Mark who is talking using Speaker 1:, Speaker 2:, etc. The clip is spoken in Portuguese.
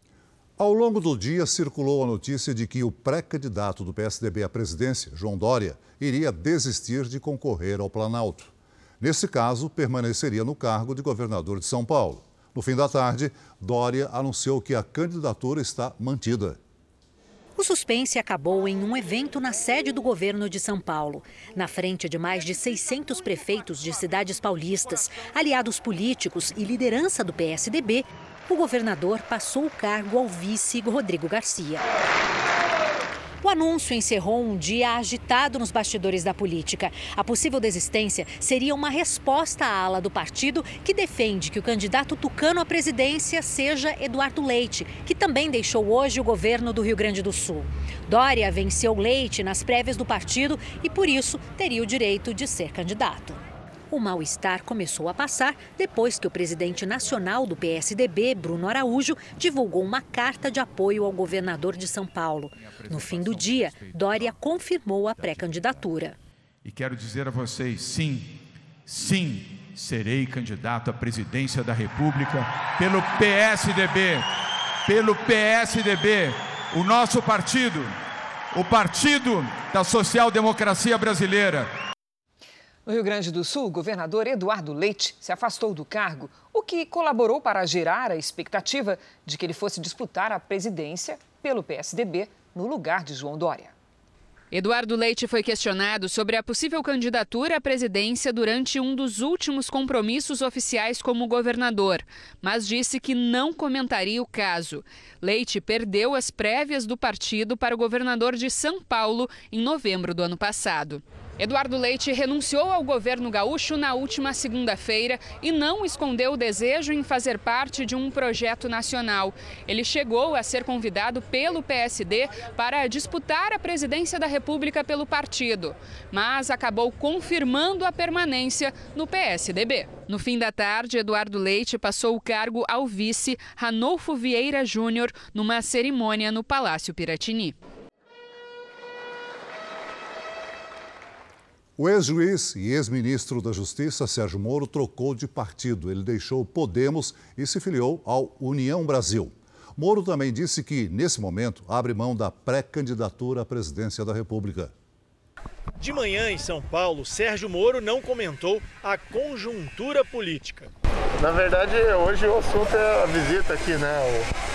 Speaker 1: Ao longo do dia, circulou a notícia de que o pré-candidato do PSDB à presidência, João Dória, iria desistir de concorrer ao Planalto. Nesse caso, permaneceria no cargo de governador de São Paulo. No fim da tarde, Dória anunciou que a candidatura está mantida.
Speaker 2: O suspense acabou em um evento na sede do governo de São Paulo. Na frente de mais de 600 prefeitos de cidades paulistas, aliados políticos e liderança do PSDB, o governador passou o cargo ao vice Rodrigo Garcia. O anúncio encerrou um dia agitado nos bastidores da política. A possível desistência seria uma resposta à ala do partido que defende que o candidato tucano à presidência seja Eduardo Leite, que também deixou hoje o governo do Rio Grande do Sul. Dória venceu Leite nas prévias do partido e, por isso, teria o direito de ser candidato. O mal-estar começou a passar depois que o presidente nacional do PSDB, Bruno Araújo, divulgou uma carta de apoio ao governador de São Paulo. No fim do dia, Dória confirmou a pré-candidatura.
Speaker 3: E quero dizer a vocês: sim, sim, serei candidato à presidência da República pelo PSDB. Pelo PSDB, o nosso partido, o Partido da Social Democracia Brasileira.
Speaker 4: No Rio Grande do Sul, o governador Eduardo Leite se afastou do cargo, o que colaborou para gerar a expectativa de que ele fosse disputar a presidência pelo PSDB no lugar de João Dória.
Speaker 5: Eduardo Leite foi questionado sobre a possível candidatura à presidência durante um dos últimos compromissos oficiais como governador, mas disse que não comentaria o caso. Leite perdeu as prévias do partido para o governador de São Paulo em novembro do ano passado. Eduardo Leite renunciou ao governo gaúcho na última segunda-feira e não escondeu o desejo em fazer parte de um projeto nacional. Ele chegou a ser convidado pelo PSD para disputar a presidência da República pelo partido, mas acabou confirmando a permanência no PSDB. No fim da tarde, Eduardo Leite passou o cargo ao vice Ranolfo Vieira Júnior numa cerimônia no Palácio Piratini.
Speaker 1: O ex-juiz e ex-ministro da Justiça, Sérgio Moro, trocou de partido. Ele deixou o Podemos e se filiou ao União Brasil. Moro também disse que, nesse momento, abre mão da pré-candidatura à presidência da República.
Speaker 6: De manhã, em São Paulo, Sérgio Moro não comentou a conjuntura política.
Speaker 7: Na verdade, hoje o assunto é a visita aqui, né,